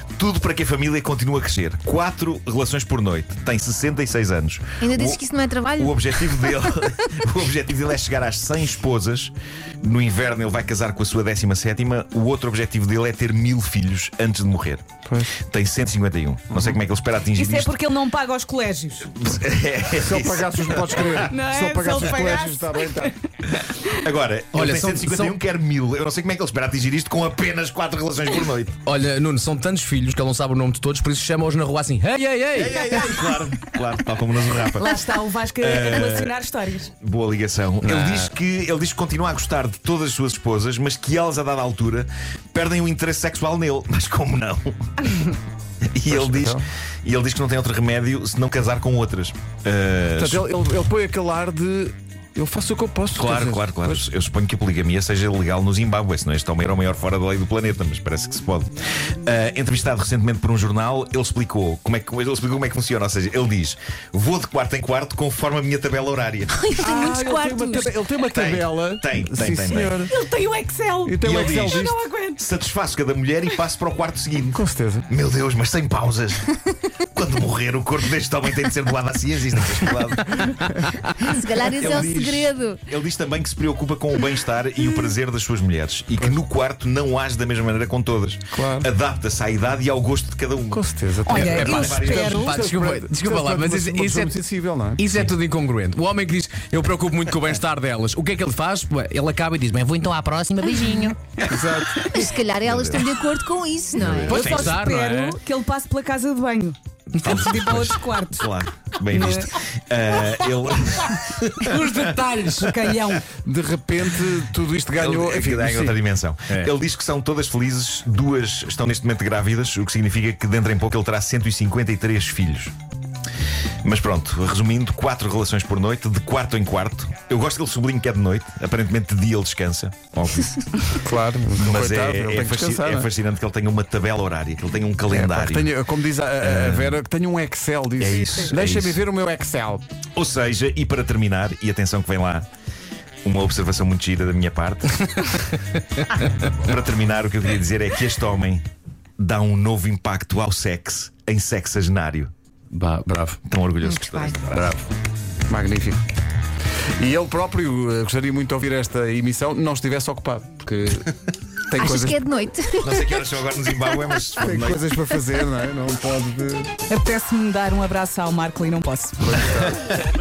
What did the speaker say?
tudo para que a família continue a crescer. Quatro relações por noite, tem 66 anos. Ainda dizes O- que isso não é o trabalho? objetivo dele O objetivo dele é chegar às 100 esposas No inverno ele vai casar com a sua 17 O outro objetivo dele é ter mil filhos Antes de morrer Tem 151 Não sei como é que ele espera atingir Isso é isto. É, porque ele não paga aos colégios. Se ele pagasse os não podes crer. Não é? Se ele Se pagasse ele os pagasse. colégios, tá. está bem, está. Agora, Olha, ele tem são- 151, são- quer um, mil Eu não sei como é que ele espera atingir isto Com apenas 4 relações por noite Olha, Nuno, são tantos filhos que ele não sabe o nome de todos, por isso chama-os na rua assim: ei, ei, ei! Ei, ei, ei, Claro, claro, tal como nos rapa Lá está o Vasco a relacionar histórias. Boa ligação. Ah. Ele diz, que, ele diz que continua a gostar de todas as suas esposas, mas que elas, a dada altura, perdem o interesse sexual nele. Mas como não? e, ele diz, então? e ele diz que não tem outro remédio se não casar com outras. Ah, Portanto, ele, ele- ele põe aquele ar de eu faço o que eu posso. quer Claro, dizer, claro, claro. Eu suponho que a poligamia seja legal no Zimbábue, senão este homem era o maior fora da lei do planeta, mas parece que se pode. Ah, entrevistado recentemente por um jornal, ele explicou, como é que, ele explicou como é que funciona. Ou seja, ele diz: vou de quarto em quarto conforme a minha tabela horária. Tem Ah, ele, muitos tem uma quartos. tabe- ele tem uma Tem, tabela. tem, tem, Sim, tem, tem. senhor. Ele tem o Excel. E tem um E o ele Excel diz- Eu disto. não aguento. satisfaço cada mulher e passo para o quarto seguinte. Com certeza. Meu Deus, mas sem pausas. Quando morrer, o corpo deste homem tem de ser doado à ciência. Isto é não tem escalado. Se calhar esse é o segredo. Ele diz também que se preocupa com o bem-estar e o prazer das suas mulheres e que no quarto não age da mesma maneira com todas. Claro. Adapta-se à idade e ao gosto de cada um. Com certeza. Olha, É eu pá, espero. pá, é desculpa, desculpa lá, mas isso, isso é, sensível, não é? isso é tudo incongruente. O homem que diz, eu preocupo muito com o bem-estar delas, o que é que ele faz? Ué, Ele acaba e diz, bem, vou então à próxima, beijinho. Exato. Mas se calhar elas estão de acordo com isso, não é? Eu Pois só tem que estar, não é? espero que ele passe pela casa de banho. Antes de ir para outros quartos. Claro, bem é? visto. Ah, ele Os detalhes. Calhão. De repente, tudo isto ganhou. ele, é enfim, ganha sim. outra dimensão. É. Ele diz que são todas felizes, duas estão neste momento grávidas, o que significa que dentro em pouco ele terá 153 filhos. Mas pronto, resumindo, quatro relações por noite, de quarto em quarto. Eu gosto que ele sublinhe que é de noite, aparentemente de dia ele descansa, óbvio. Claro, Mas é, coitado, ele é tem que fasci- descansar, é não é? fascinante que ele tenha uma tabela horária, que ele tenha um É, pá, calendário. que tenho- como diz a, a- a Vera, que tenho um Excel disso. Ah, É isso, é Deixa-me isso. ver o meu Excel. Ou seja, e para terminar, e atenção que vem lá uma observação muito gira da minha parte. para terminar, o que eu queria dizer é que este homem dá um novo impacto ao sexo em sexagenário. Bah, bravo. Tão orgulhoso que estou. Muito Bravo. Magnífico. E ele próprio eh, gostaria muito de ouvir esta emissão, não estivesse ocupado, porque tem Achas coisas. que é de noite? Não sei que horas são agora no Zimbábue, mas se for de Tem noite, coisas para fazer, não é? Não pode. De... Apetece-me dar um abraço ao Marco e não posso.